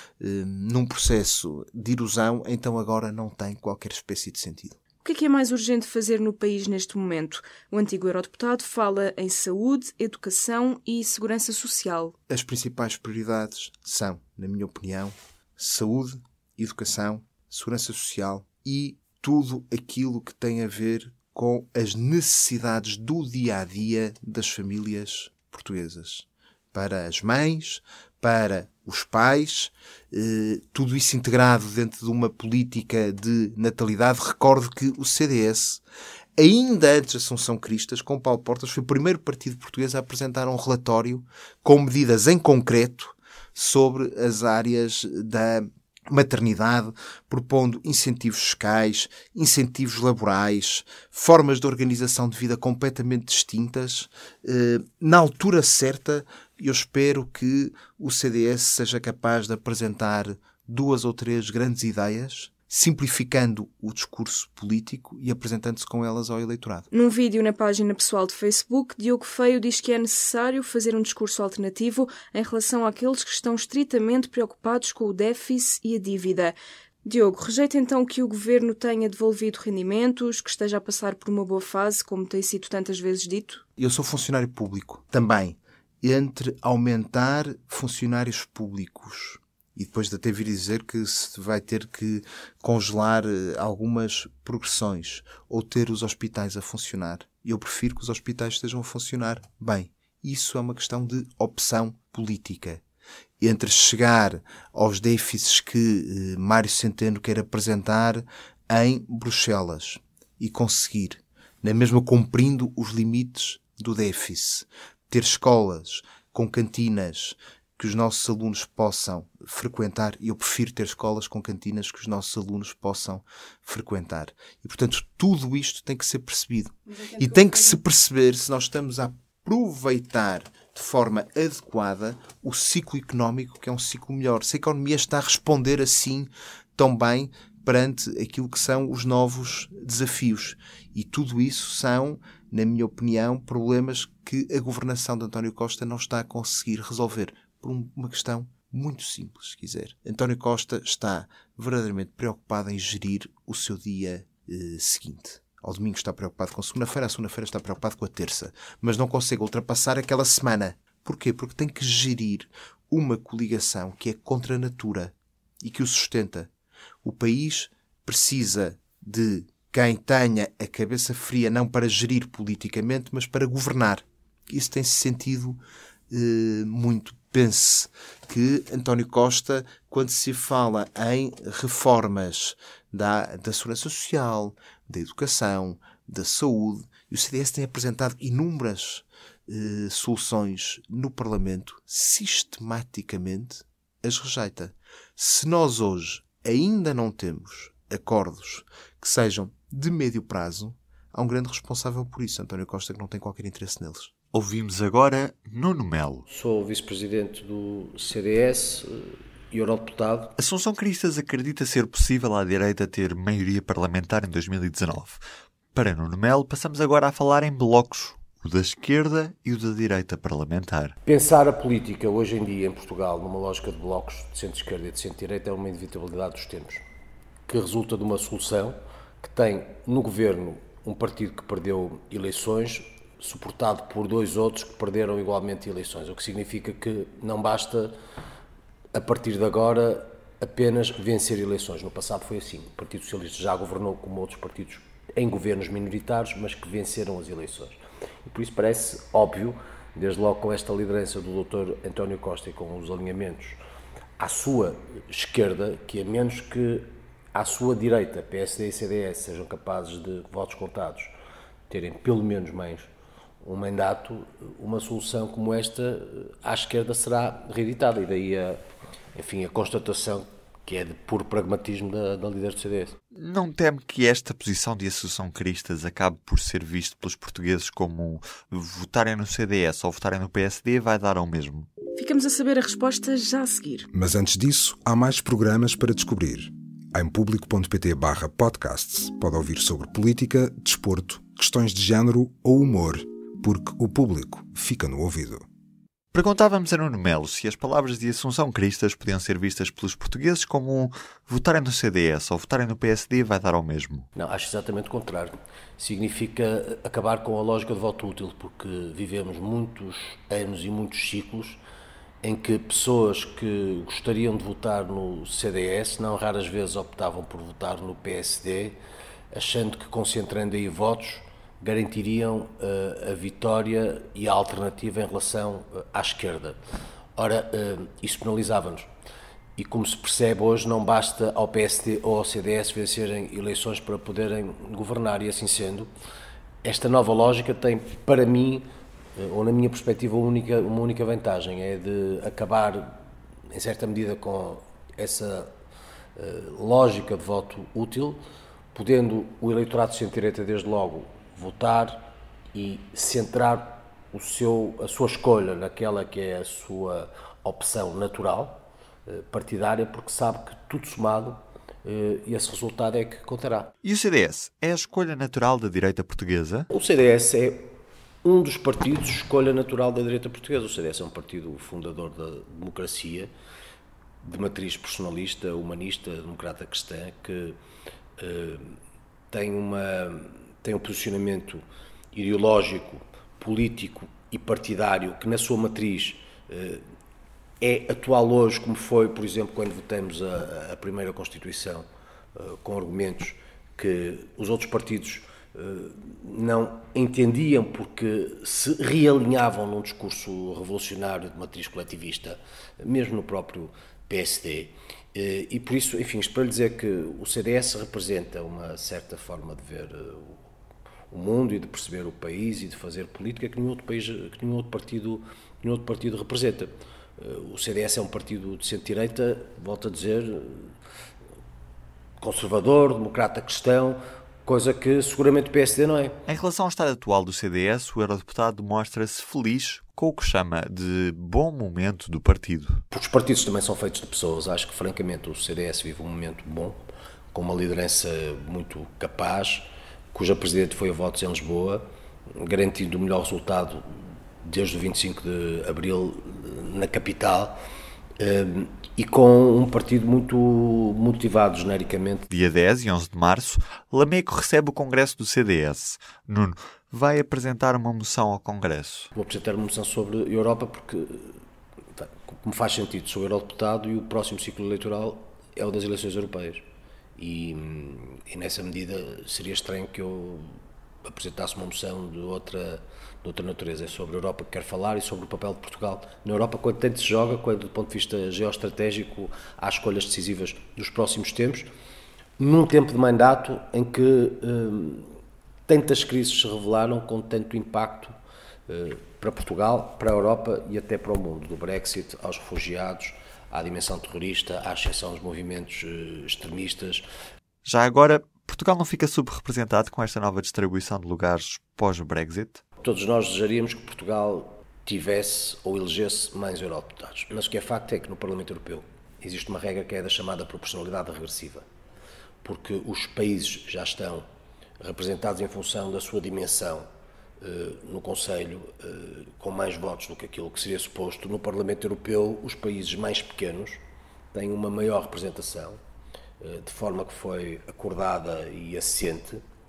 eh, num processo de erosão, então agora não tem qualquer espécie de sentido. O que é, que é mais urgente fazer no país neste momento? O antigo eurodeputado fala em saúde, educação e segurança social. As principais prioridades são, na minha opinião, saúde, educação segurança social e tudo aquilo que tem a ver com as necessidades do dia a dia das famílias portuguesas. Para as mães, para os pais, eh, tudo isso integrado dentro de uma política de natalidade. Recordo que o CDS, ainda antes da Assunção Cristas, com Paulo Portas, foi o primeiro partido português a apresentar um relatório com medidas em concreto sobre as áreas da maternidade, propondo incentivos fiscais, incentivos laborais, formas de organização de vida completamente distintas. Eh, na altura certa, eu espero que o CDS seja capaz de apresentar duas ou três grandes ideias simplificando o discurso político e apresentando-se com elas ao eleitorado. Num vídeo na página pessoal de Facebook, Diogo Feio diz que é necessário fazer um discurso alternativo em relação àqueles que estão estritamente preocupados com o déficit e a dívida. Diogo, rejeita então que o governo tenha devolvido rendimentos, que esteja a passar por uma boa fase, como tem sido tantas vezes dito? Eu sou funcionário público também. Entre aumentar funcionários públicos e depois de até vir dizer que se vai ter que congelar eh, algumas progressões ou ter os hospitais a funcionar. Eu prefiro que os hospitais estejam a funcionar bem. Isso é uma questão de opção política. Entre chegar aos déficits que eh, Mário Centeno quer apresentar em Bruxelas e conseguir, na mesma cumprindo os limites do déficit, ter escolas com cantinas que os nossos alunos possam frequentar, e eu prefiro ter escolas com cantinas que os nossos alunos possam frequentar. E, portanto, tudo isto tem que ser percebido. E tem que se perceber se nós estamos a aproveitar de forma adequada o ciclo económico, que é um ciclo melhor. Se a economia está a responder assim tão bem perante aquilo que são os novos desafios. E tudo isso são, na minha opinião, problemas que a governação de António Costa não está a conseguir resolver por uma questão muito simples, se quiser. António Costa está verdadeiramente preocupado em gerir o seu dia eh, seguinte. Ao domingo está preocupado com a segunda-feira, à segunda-feira está preocupado com a terça. Mas não consegue ultrapassar aquela semana. Porquê? Porque tem que gerir uma coligação que é contra a natura e que o sustenta. O país precisa de quem tenha a cabeça fria não para gerir politicamente, mas para governar. Isso tem-se sentido eh, muito pense que António Costa, quando se fala em reformas da, da segurança social, da educação, da saúde, e o CDS tem apresentado inúmeras eh, soluções no Parlamento, sistematicamente as rejeita. Se nós hoje ainda não temos acordos que sejam de médio prazo, há um grande responsável por isso, António Costa, que não tem qualquer interesse neles. Ouvimos agora Nuno Melo. Sou vice-presidente do CDS e eurodeputado. Assunção Cristas acredita ser possível à direita ter maioria parlamentar em 2019. Para Nuno Melo, passamos agora a falar em blocos, o da esquerda e o da direita parlamentar. Pensar a política hoje em dia em Portugal numa lógica de blocos de centro-esquerda e de centro-direita é uma inevitabilidade dos tempos, que resulta de uma solução que tem no governo um partido que perdeu eleições, suportado por dois outros que perderam igualmente eleições, o que significa que não basta, a partir de agora, apenas vencer eleições. No passado foi assim. O Partido Socialista já governou como outros partidos em governos minoritários, mas que venceram as eleições. E por isso parece óbvio, desde logo com esta liderança do Dr. António Costa e com os alinhamentos à sua esquerda, que a menos que à sua direita, PSD e CDS, sejam capazes de votos contados terem pelo menos mais um mandato, uma solução como esta à esquerda será reeditada. E daí a, enfim, a constatação que é de puro pragmatismo da, da líder do CDS. Não teme que esta posição de Associação Cristas acabe por ser visto pelos portugueses como votarem no CDS ou votarem no PSD vai dar ao mesmo? Ficamos a saber a resposta já a seguir. Mas antes disso, há mais programas para descobrir. Em público.pt barra podcasts pode ouvir sobre política, desporto, questões de género ou humor porque o público fica no ouvido. Perguntávamos a Nuno Melo se as palavras de Assunção Cristas podiam ser vistas pelos portugueses como um votarem no CDS ou votarem no PSD vai dar ao mesmo. Não, acho exatamente o contrário. Significa acabar com a lógica de voto útil, porque vivemos muitos anos e muitos ciclos em que pessoas que gostariam de votar no CDS, não raras vezes optavam por votar no PSD, achando que concentrando aí votos garantiriam uh, a vitória e a alternativa em relação uh, à esquerda. Ora, uh, isso penalizava-nos. E como se percebe hoje, não basta ao PSD ou ao CDS vencerem eleições para poderem governar, e assim sendo, esta nova lógica tem, para mim, ou na minha perspectiva, única, uma única vantagem: é de acabar, em certa medida, com essa lógica de voto útil, podendo o eleitorado de centro-direita, desde logo, votar e centrar o seu, a sua escolha naquela que é a sua opção natural, partidária, porque sabe que tudo somado esse resultado é que contará. E o CDS é a escolha natural da direita portuguesa? O CDS é um dos partidos escolha natural da direita portuguesa. O CDS é um partido fundador da democracia, de matriz personalista, humanista, democrata cristã, que uh, tem, uma, tem um posicionamento ideológico, político e partidário que, na sua matriz, uh, é atual hoje, como foi, por exemplo, quando votamos a, a primeira Constituição, uh, com argumentos que os outros partidos uh, não entendiam porque se realinhavam num discurso revolucionário de matriz coletivista, mesmo no próprio PSD. E por isso, enfim, isto para lhe dizer que o CDS representa uma certa forma de ver o mundo e de perceber o país e de fazer política que nenhum outro, país, que nenhum outro, partido, nenhum outro partido representa. O CDS é um partido de centro-direita, volto a dizer, conservador, democrata cristão, coisa que seguramente o PSD não é. Em relação ao estado atual do CDS, o eurodeputado mostra-se feliz com o que chama de bom momento do partido. Porque os partidos também são feitos de pessoas. Acho que, francamente, o CDS vive um momento bom, com uma liderança muito capaz, cuja presidente foi a votos em Lisboa, garantindo o melhor resultado desde o 25 de abril na capital ehm, e com um partido muito motivado genericamente. Dia 10 e 11 de março, Lameco recebe o Congresso do CDS. Nuno, vai apresentar uma moção ao Congresso. Vou apresentar uma moção sobre a Europa porque, como faz sentido, sou eurodeputado e o próximo ciclo eleitoral é o das eleições europeias. E, e nessa medida seria estranho que eu apresentasse uma moção de outra de outra natureza, é sobre a Europa que quer falar e sobre o papel de Portugal na Europa, quando tanto se joga, quando do ponto de vista geoestratégico há escolhas decisivas dos próximos tempos, num tempo de mandato em que hum, tantas crises se revelaram com tanto impacto hum, para Portugal, para a Europa e até para o mundo, do Brexit aos refugiados, à dimensão terrorista, à exceção dos movimentos hum, extremistas. Já agora, Portugal não fica subrepresentado com esta nova distribuição de lugares pós-Brexit? Todos nós desejaríamos que Portugal tivesse ou elegesse mais eurodeputados. Mas o que é facto é que no Parlamento Europeu existe uma regra que é da chamada proporcionalidade regressiva. Porque os países já estão representados em função da sua dimensão eh, no Conselho, eh, com mais votos do que aquilo que seria suposto. No Parlamento Europeu, os países mais pequenos têm uma maior representação, eh, de forma que foi acordada e assente